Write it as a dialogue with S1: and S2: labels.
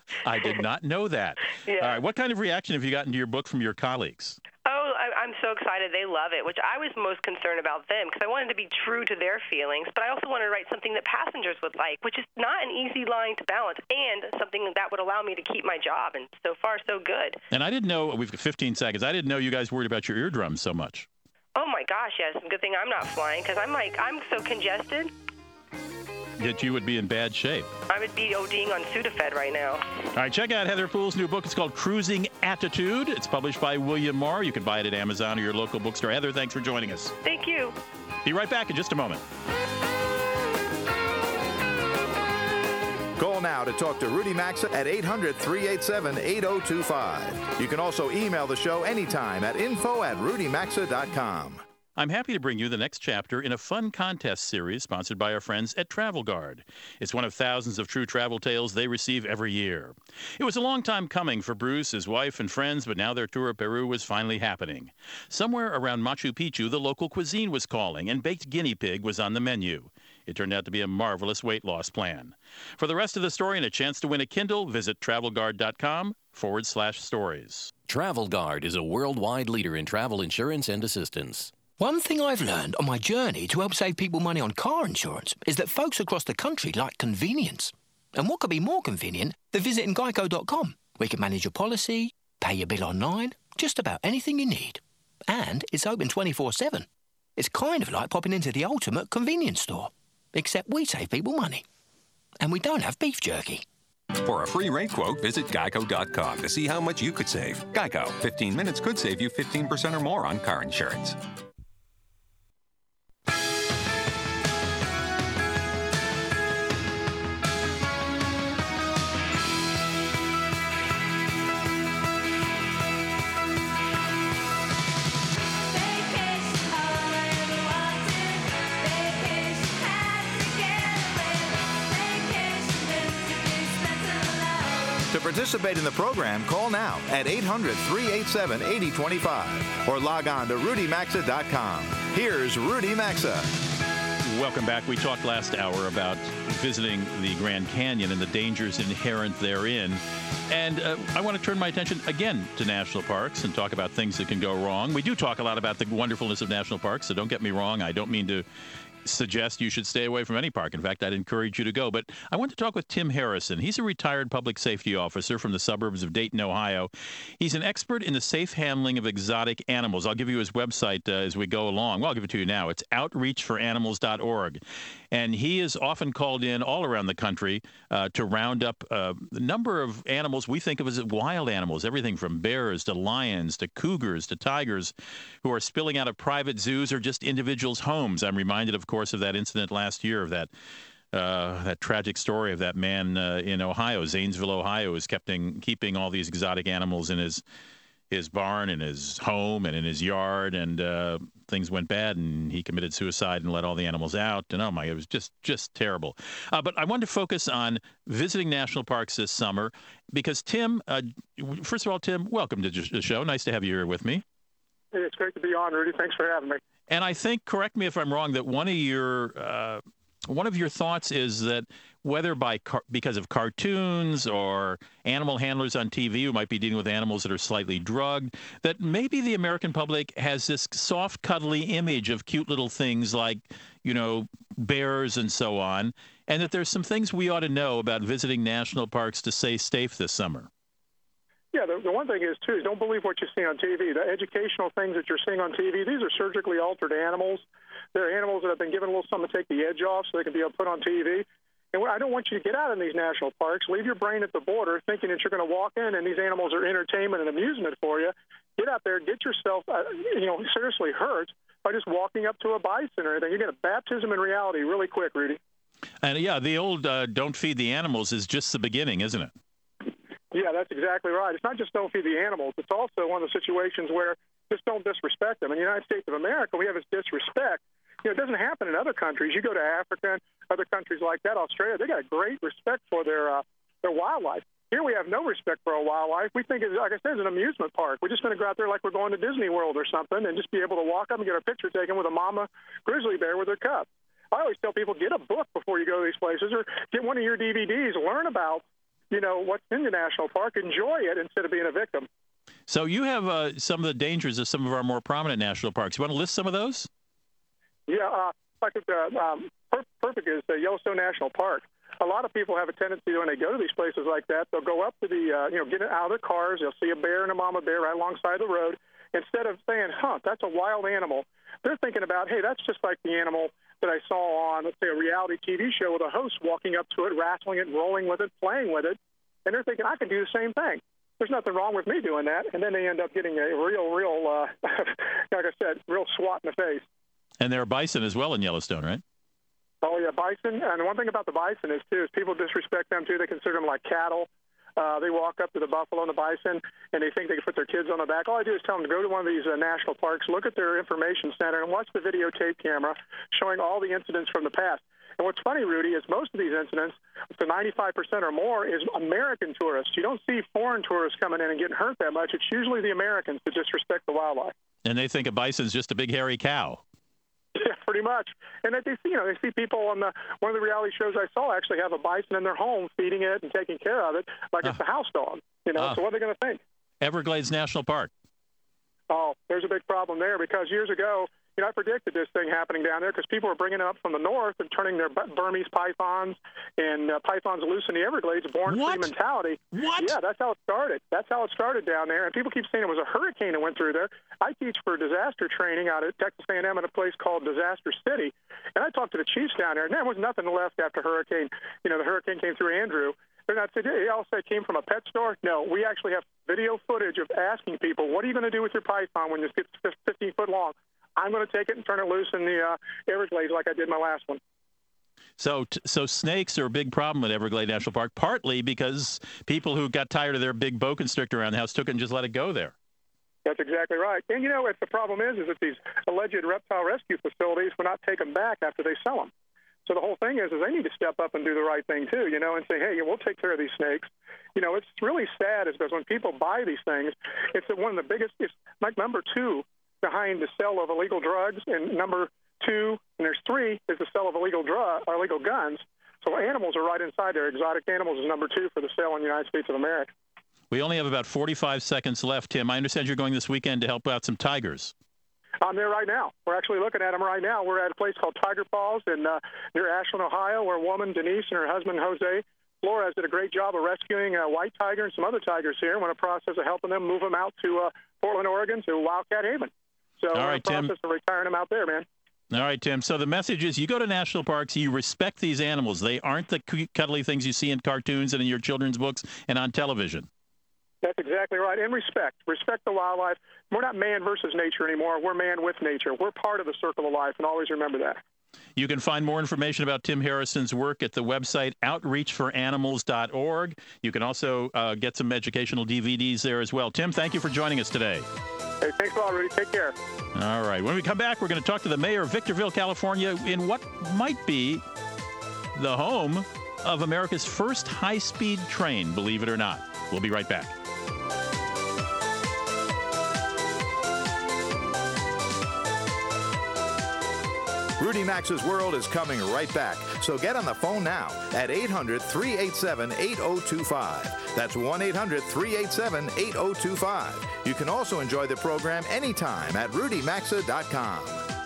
S1: I did not know that.
S2: Yeah.
S1: All right. What kind of reaction have you gotten to your book from your colleagues?
S2: Oh, I, I'm so excited. They love it, which I was most concerned about them because I wanted to be true to their feelings, but I also wanted to write something that passengers would like, which is not an easy line to balance, and something that would allow me to keep my job. And so far, so good.
S1: And I didn't know, we've got 15 seconds. I didn't know you guys worried about your eardrums so much.
S2: Oh my gosh, yes. Good thing I'm not flying because I'm like I'm so congested.
S1: That you would be in bad shape.
S2: I would be ODing on Sudafed right now.
S1: All right, check out Heather Poole's new book. It's called Cruising Attitude. It's published by William Morrow. You can buy it at Amazon or your local bookstore. Heather, thanks for joining us.
S2: Thank you.
S1: Be right back in just a moment.
S3: Call now to talk to Rudy Maxa at 800 387 8025. You can also email the show anytime at info at rudymaxa.com.
S1: I'm happy to bring you the next chapter in a fun contest series sponsored by our friends at Travel Guard. It's one of thousands of true travel tales they receive every year. It was a long time coming for Bruce, his wife, and friends, but now their tour of Peru was finally happening. Somewhere around Machu Picchu, the local cuisine was calling, and baked guinea pig was on the menu. It turned out to be a marvelous weight loss plan. For the rest of the story and a chance to win a Kindle, visit travelguard.com forward slash stories.
S4: Travel Guard is a worldwide leader in travel insurance and assistance.
S5: One thing I've learned on my journey to help save people money on car insurance is that folks across the country like convenience. And what could be more convenient than visiting geico.com, you can manage your policy, pay your bill online, just about anything you need. And it's open 24 7. It's kind of like popping into the ultimate convenience store, except we save people money. And we don't have beef jerky.
S6: For a free rate quote, visit geico.com to see how much you could save. Geico, 15 minutes could save you 15% or more on car insurance.
S3: Participate in the program, call now at 800 387 8025 or log on to rudymaxa.com. Here's Rudy Maxa.
S1: Welcome back. We talked last hour about visiting the Grand Canyon and the dangers inherent therein. And uh, I want to turn my attention again to national parks and talk about things that can go wrong. We do talk a lot about the wonderfulness of national parks, so don't get me wrong. I don't mean to suggest you should stay away from any park. In fact, I'd encourage you to go. But I want to talk with Tim Harrison. He's a retired public safety officer from the suburbs of Dayton, Ohio. He's an expert in the safe handling of exotic animals. I'll give you his website uh, as we go along. Well, I'll give it to you now. It's outreachforanimals.org. And he is often called in all around the country uh, to round up uh, the number of animals we think of as wild animals, everything from bears to lions to cougars to tigers who are spilling out of private zoos or just individuals' homes. I'm reminded, of course, of that incident last year of that uh, that tragic story of that man uh, in Ohio, Zanesville, Ohio, who's keeping keeping all these exotic animals in his his barn, and his home, and in his yard, and uh, things went bad, and he committed suicide and let all the animals out. And oh my, it was just just terrible. Uh, but I wanted to focus on visiting national parks this summer because Tim, uh, first of all, Tim, welcome to the show. Nice to have you here with me.
S7: It's great to be on, Rudy. Thanks for having me.
S1: And I think, correct me if I'm wrong, that one of your uh, one of your thoughts is that whether by car- because of cartoons or animal handlers on TV who might be dealing with animals that are slightly drugged, that maybe the American public has this soft, cuddly image of cute little things like, you know, bears and so on, and that there's some things we ought to know about visiting national parks to stay safe this summer.
S7: Yeah, the, the one thing is too is don't believe what you see on TV. The educational things that you're seeing on TV, these are surgically altered animals. They're animals that have been given a little something to take the edge off, so they can be put on TV. And I don't want you to get out in these national parks. Leave your brain at the border, thinking that you're going to walk in and these animals are entertainment and amusement for you. Get out there, get yourself, uh, you know, seriously hurt by just walking up to a bison or anything. You're get a baptism in reality really quick, Rudy.
S1: And yeah, the old uh, "don't feed the animals" is just the beginning, isn't it?
S7: Yeah, that's exactly right. It's not just don't feed the animals. It's also one of the situations where just don't disrespect them. In the United States of America, we have this disrespect you know, it doesn't happen in other countries. You go to Africa and other countries like that, Australia, they got a great respect for their uh, their wildlife. Here we have no respect for our wildlife. We think, it's, like I said, it's an amusement park. We're just going to go out there like we're going to Disney World or something and just be able to walk up and get a picture taken with a mama grizzly bear with her cub. I always tell people, get a book before you go to these places or get one of your DVDs. Learn about, you know, what's in the national park. Enjoy it instead of being a victim.
S1: So you have uh, some of the dangers of some of our more prominent national parks. You want to list some of those?
S7: Yeah, uh, like uh, um, perfect is the Yellowstone National Park. A lot of people have a tendency when they go to these places like that, they'll go up to the, uh, you know, get out of their cars. They'll see a bear and a mama bear right alongside the road. Instead of saying, "Huh, that's a wild animal," they're thinking about, "Hey, that's just like the animal that I saw on, let's say, a reality TV show with a host walking up to it, wrestling it, rolling with it, playing with it," and they're thinking, "I can do the same thing." There's nothing wrong with me doing that, and then they end up getting a real, real, uh, like I said, real swat in the face.
S1: And there are bison as well in Yellowstone, right?
S7: Oh yeah, bison. And one thing about the bison is too is people disrespect them too. They consider them like cattle. Uh, they walk up to the buffalo and the bison, and they think they can put their kids on the back. All I do is tell them to go to one of these uh, national parks, look at their information center, and watch the videotape camera showing all the incidents from the past. And what's funny, Rudy, is most of these incidents, up to 95% or more, is American tourists. You don't see foreign tourists coming in and getting hurt that much. It's usually the Americans that disrespect the wildlife.
S1: And they think a bison's just a big hairy cow.
S7: Yeah, pretty much. And that they see, you know, they see people on the one of the reality shows I saw actually have a bison in their home, feeding it and taking care of it like uh, it's a house dog. You know, uh, so what are they going to think?
S1: Everglades National Park.
S7: Oh, there's a big problem there because years ago you know, I predicted this thing happening down there because people were bringing it up from the north and turning their Burmese pythons and uh, pythons loose in the Everglades, born free mentality.
S1: What?
S7: Yeah, that's how it started. That's how it started down there. And people keep saying it was a hurricane that went through there. I teach for disaster training out at Texas A&M at a place called Disaster City, and I talked to the chiefs down there, and there was nothing left after hurricane. You know, the hurricane came through Andrew. They're not saying, they all say it came from a pet store. No, we actually have video footage of asking people, what are you going to do with your python when it gets 15 foot long? I'm going to take it and turn it loose in the uh, Everglades like I did my last one.
S1: So, so snakes are a big problem at Everglade National Park, partly because people who got tired of their big boa constrictor around the house took it and just let it go there.
S7: That's exactly right. And you know, what the problem is, is that these alleged reptile rescue facilities will not take them back after they sell them. So the whole thing is, is they need to step up and do the right thing too, you know, and say, hey, we'll take care of these snakes. You know, it's really sad is because when people buy these things, it's one of the biggest. It's like number two behind the sale of illegal drugs, and number two, and there's three, is the sale of illegal drug or illegal guns. So animals are right inside there. Exotic animals is number two for the sale in the United States of America.
S1: We only have about 45 seconds left, Tim. I understand you're going this weekend to help out some tigers.
S7: I'm there right now. We're actually looking at them right now. We're at a place called Tiger Falls in uh, near Ashland, Ohio, where a woman, Denise, and her husband, Jose Flores, did a great job of rescuing a white tiger and some other tigers here. We're in a process of helping them move them out to uh, Portland, Oregon, to Wildcat Haven. So
S1: All right,
S7: process
S1: Tim.
S7: of retiring them out there, man.
S1: All right, Tim. So the message is you go to national parks, you respect these animals. They aren't the cuddly things you see in cartoons and in your children's books and on television.
S7: That's exactly right. And respect. Respect the wildlife. We're not man versus nature anymore. We're man with nature. We're part of the circle of life, and always remember that.
S1: You can find more information about Tim Harrison's work at the website outreachforanimals.org. You can also uh, get some educational DVDs there as well. Tim, thank you for joining us today.
S7: Hey, thanks a lot, Rudy. Take care.
S1: All right. When we come back, we're going to talk to the mayor of Victorville, California, in what might be the home of America's first high speed train, believe it or not. We'll be right back.
S3: Rudy Maxa's World is coming right back so get on the phone now at 800 387 8025. That's 1 800 387 8025. You can also enjoy the program anytime at rudymaxa.com.